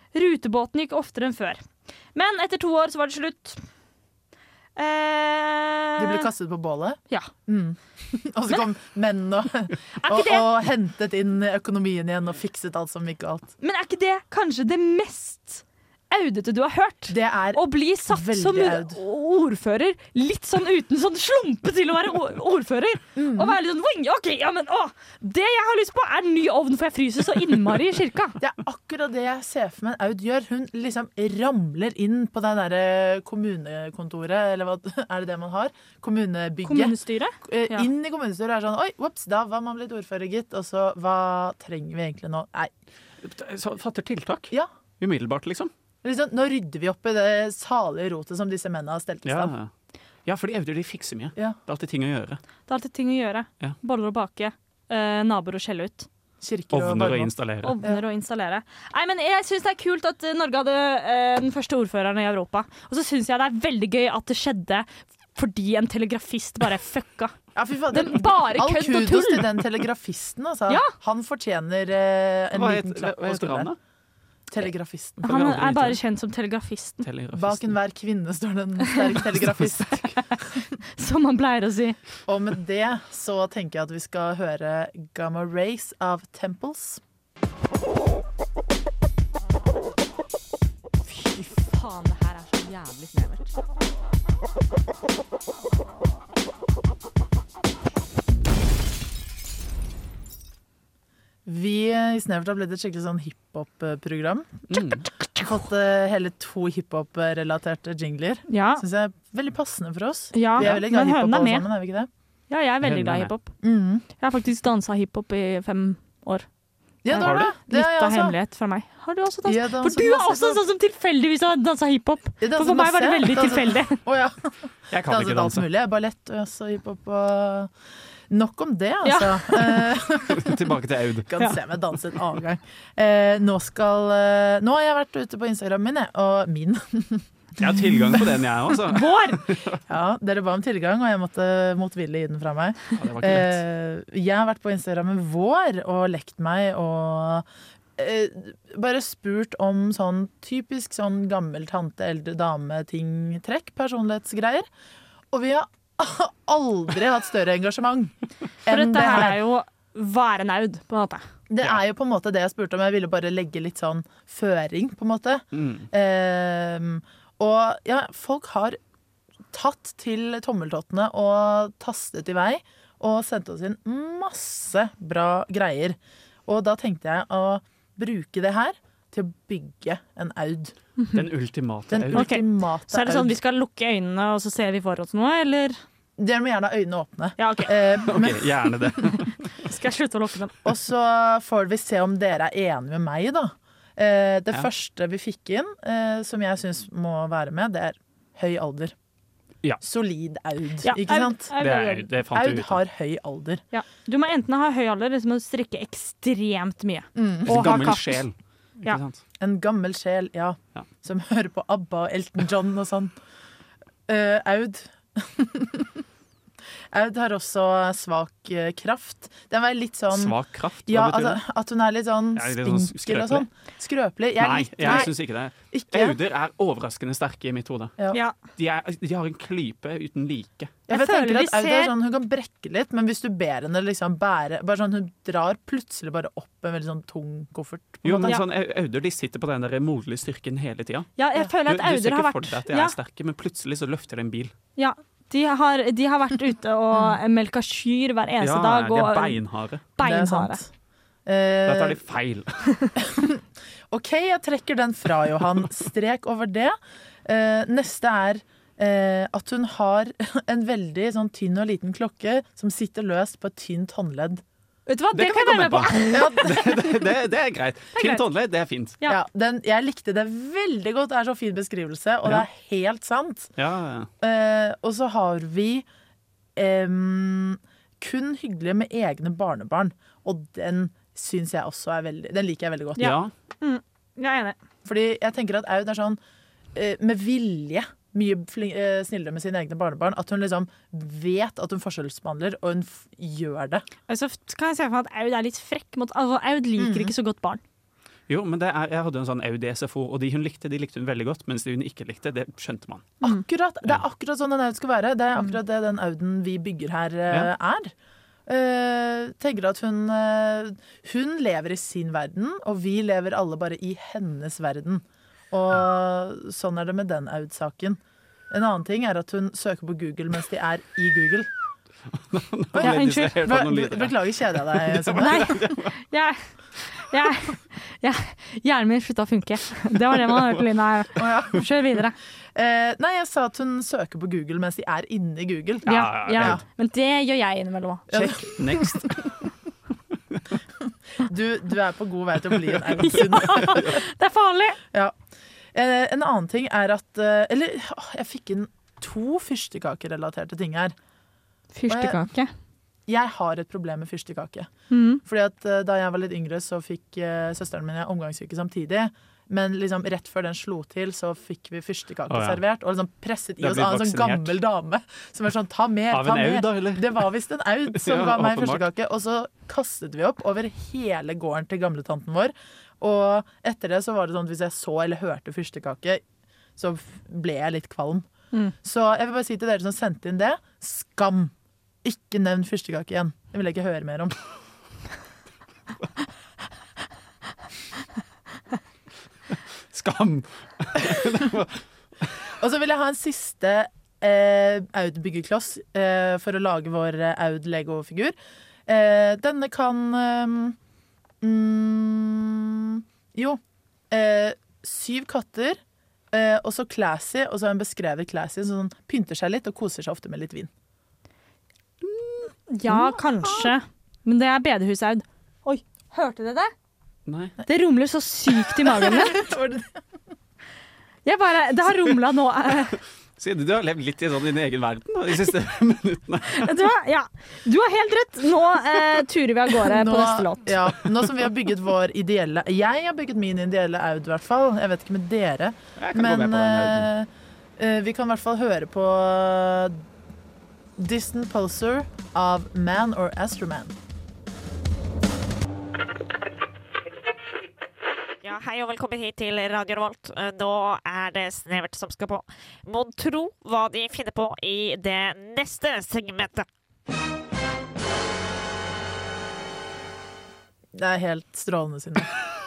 Rutebåten gikk oftere enn før. Men etter to år så var det slutt. Eh, De ble kastet på bålet, Ja. Mm. og så kom menn og, Er og, ikke det og hentet inn økonomien igjen og fikset alt som gikk galt. Men er ikke det kanskje det mest audete du har hørt? Det er Å bli satt Veldig som aud. ordfører litt sånn uten sånn slumpe til å være o- ordfører. Og være litt sånn «Oi, OK, ja, men å! Det jeg har lyst på, er en ny ovn, for jeg fryser så innmari i kirka. Det er akkurat det jeg ser for meg en Aud gjør. Hun liksom ramler inn på det derre kommunekontoret, eller hva er det det man har? Kommunebygget. Kommunestyret? Eh, ja. Inn i kommunestyret er sånn Oi, whoops, da var man blitt ordfører, gitt. Og så hva trenger vi egentlig nå? Nei. Så fatter tiltak. Ja. Umiddelbart, liksom. Liksom, nå rydder vi opp i det salige rotet som disse mennene har stelt i stand. Ja, ja for de evner de fikser mye. Ja. Det er alltid ting å gjøre. Det er alltid ting å gjøre. Ja. Boller å bake. eh, naboer å skjelle ut. Kirker Ovner å varmeovn. installere. Ovner å installere. Nei, men Jeg syns det er kult at eh, Norge hadde eh, den første ordføreren i Europa. Og så syns jeg det er veldig gøy at det skjedde fordi en telegrafist bare fucka. Ja, fy faen, Det er bare All kødd og kudos til tull! den telegrafisten, altså. Ja. Han fortjener eh, en Hva het- liten klapp hva på heter han, da? skulderen. Telegrafisten. Han aldri er vite. bare kjent som telegrafisten, Bak Telegrafisten. enhver kvinne står det en sterk telegrafist. som han pleier å si. Og med det så tenker jeg at vi skal høre Gamma Rays av Temples. Fy faen, det her er så jævlig snevert. Vi i Snevert har blitt et skikkelig sånn hiphop-program. Mm. Fått eh, hele to hiphop-relaterte jingler. Ja, Syns jeg er veldig passende for oss. Ja, vi er veldig glad i men hiphop høna er alle med. sammen, er vi ikke det? ja jeg er veldig Høna glad i med. hiphop. Mm. Jeg har faktisk dansa hiphop i fem år. Ja, altså. da, Har da. Litt Det har jeg av også. hemmelighet fra meg. Har du også dansa? Jeg danser For du er masse også en sånn som tilfeldigvis har dansa hiphop. Jeg For danser for meg var det masse. veldig Danser- tilfeldig. altså- Å ja. Jeg kan ikke Danset alt danse. mulig. Ballett og også hiphop og Nok om det, altså. Eh, Tilbake til Aud. kan se meg danse en annen gang. Eh, nå skal eh, Nå har jeg vært ute på Instagram min, jeg. Og min. Jeg har tilgang på den, jeg også. Vår! Ja, dere ba om tilgang, og jeg måtte motvillig gi den fra meg. Ja, det var ikke lett. Eh, jeg har vært på Instagrammen vår og lekt meg og eh, bare spurt om sånn typisk sånn gammel tante, eldre dame, ting, trekk, personlighetsgreier. Og vi har aldri hatt større engasjement For enn dette det her her. er jo være naud, på en måte. Det er jo på en måte det jeg spurte om. Jeg ville bare legge litt sånn føring, på en måte. Mm. Ehm, og ja, folk har tatt til tommeltottene og tastet i vei og sendt oss inn masse bra greier. Og da tenkte jeg å bruke det her til å bygge en aud. Den ultimate Den Aud. Ok. ultimate Så er det aud. sånn vi skal lukke øynene, og så ser vi for oss noe, eller? Dere må gjerne ha øynene åpne. Ja, OK. Eh, men, Ok, gjerne det. Skal jeg slutte å lukke dem? og så får vi se om dere er enige med meg, da. Eh, det Ja. første vi fikk inn, eh, som jeg syns må være med, det er høy alder. Ja. Solid aud, Ja, ikke Aud- sant? Aud Det, er er, Aud. det fant Aud jeg ut av. har høy alder. Ja. Du må enten ha høy alder, liksom å strikke ekstremt mye. En Og ha Altså, Gammel katt. sjel. Ja. Ikke sant? En gammel sjel, ja. Ja. Som hører på ABBA og Elton John og sånn. Eh, Aud. Aud har også svak eh, kraft. Den var litt sånn Svak kraft, hva Ja, betyr altså, at hun er litt sånn Ja, litt sånn spinkel og sånn. Skrøpelig. det? Jeg er Nei, litt jeg syns ikke det. ikke. Auder er overraskende sterke i mitt hode. Ja. De, er, de har en klype uten like. Ja, for Jeg jeg tenker føler at vi Aud er ser- sånn, Hun kan brekke litt, men hvis du ber henne liksom bære bare sånn, Hun drar plutselig bare opp en veldig sånn tung koffert. på en Jo, måte. men Ja. sånn, Au- Auder de sitter på den der moderlige styrken hele tida. ja, jeg Du, føler du at Auder ser har ikke for vært deg at de ja, er sterke, men plutselig så løfter de en bil. ja, de, har, de har vært ute og melka kyr hver eneste Ja, dag. de Og er Det beinharde. er sant. beinharde. Eh, Da tar de feil. OK, jeg trekker den fra, Johan. Strek over det. Eh, neste er eh, at hun har en veldig sånn tynn og liten klokke som sitter løst på et tynt håndledd. Vet du hva, det, kan jeg vi være med på! Ja, Det, det, det, det er greit. greit. Tynt håndledd, det er fint. Ja. ja, den, jeg likte det veldig godt. Det er så fin beskrivelse, og det Ja. er helt sant. Ja, Eh, og så har vi em, kun hyggelige med egne barnebarn. Og den syns jeg også er veldig Den liker jeg veldig godt. Ja. Jeg er enig. Fordi jeg tenker at Aud er sånn eh, med vilje mye flin- eh, snillere med sine egne barnebarn. At hun liksom vet at hun forskjellsbehandler, og hun f gjør det. Og Så kan jeg se for meg at Aud er litt frekk mot altså, Aud liker ikke så godt barn. Jo, men det er, jeg hadde en sånn Audi SFO, og de hun likte, de likte hun veldig godt. Mens de hun ikke likte, det skjønte man. Akkurat, Det er akkurat sånn den Aud skal være. Det er akkurat det den Auden vi bygger her, eh, er. Eh, tenker at hun eh, Hun lever i sin verden, og vi lever alle bare i hennes verden. Og sånn er det med den Aud-saken. En annen ting er at hun søker på Google mens de er i Google. Nå ble jeg unnskyld. distrahert av Be noen be- lyder. beklager, kjeder jeg deg? Simon? Nei, jeg, jeg, jeg, hjernen min slutta å funke. Det var det man hørte lyden av. Kjør videre. Eh, nei, jeg sa at hun søker på Google mens de er inne i Google. Ja, ja, ja. Men det gjør jeg innimellom òg. Check. Next. Du, du er på god vei til å bli en Aud Sund. Det er farlig! Ja. Eh, En annen ting er at eh, Eller åh, jeg fikk inn to fyrstekakerelaterte ting her. Fyrstekake. Jeg har et problem med fyrstekake. Mm. Mm. Fordi at eh, Da jeg var litt yngre, så fikk eh, søsteren min og jeg omgangssyke samtidig. Men liksom rett før den slo til, så fikk vi fyrstekake Å, ja. servert. Og liksom presset i Det oss blir av en sånn vaksinert. gammel dame som var sånn 'ta mer', Av ta en Aud, mer. da, eller? Det var visst en Aud som Ja, ga meg åpenbart. fyrstekake. Og så kastet vi opp over hele gården til gamletanten vår. Og etter det så var det sånn at hvis jeg så eller hørte fyrstekake, så f- ble jeg litt kvalm. Mm. Så jeg vil bare si til dere som sendte inn det, skam! Ikke nevn fyrstekake igjen. Det vil jeg ikke høre mer om. Skam! Og så vil jeg ha en siste eh, Aud-byggekloss eh, for å lage vår eh, Aud-legofigur. Eh, denne kan eh, mm, Jo. Eh, syv katter, eh, og så Classy, og så en beskrevet Classy som pynter seg litt og koser seg ofte med litt vin. Ja, kanskje. Men det er bedehusaud. Oi, hørte dere det? Nei. Det rumler så sykt i magen min. Jeg bare, det har rumla nå. eh, Siden du har levd litt i sånn din egen verden da, de siste minuttene. Vet du hva? Ja, du har helt rett. Nå eh, turer vi av gårde på neste låt. Ja, nå som vi har bygget vår ideelle Jeg har bygget min ideelle Aud, i hvert fall. Jeg vet ikke med dere. Jeg kan gå Men med på den. Auden. eh, eh, vi kan i hvert fall høre på eh, Distant Poser av Man or Astroman. Ja, hei og velkommen hit til Radio Revolt. Eh, Nå er det Snevert som skal på. Mon tro hva de finner på i det neste segmentet. Det er helt strålende, Synne.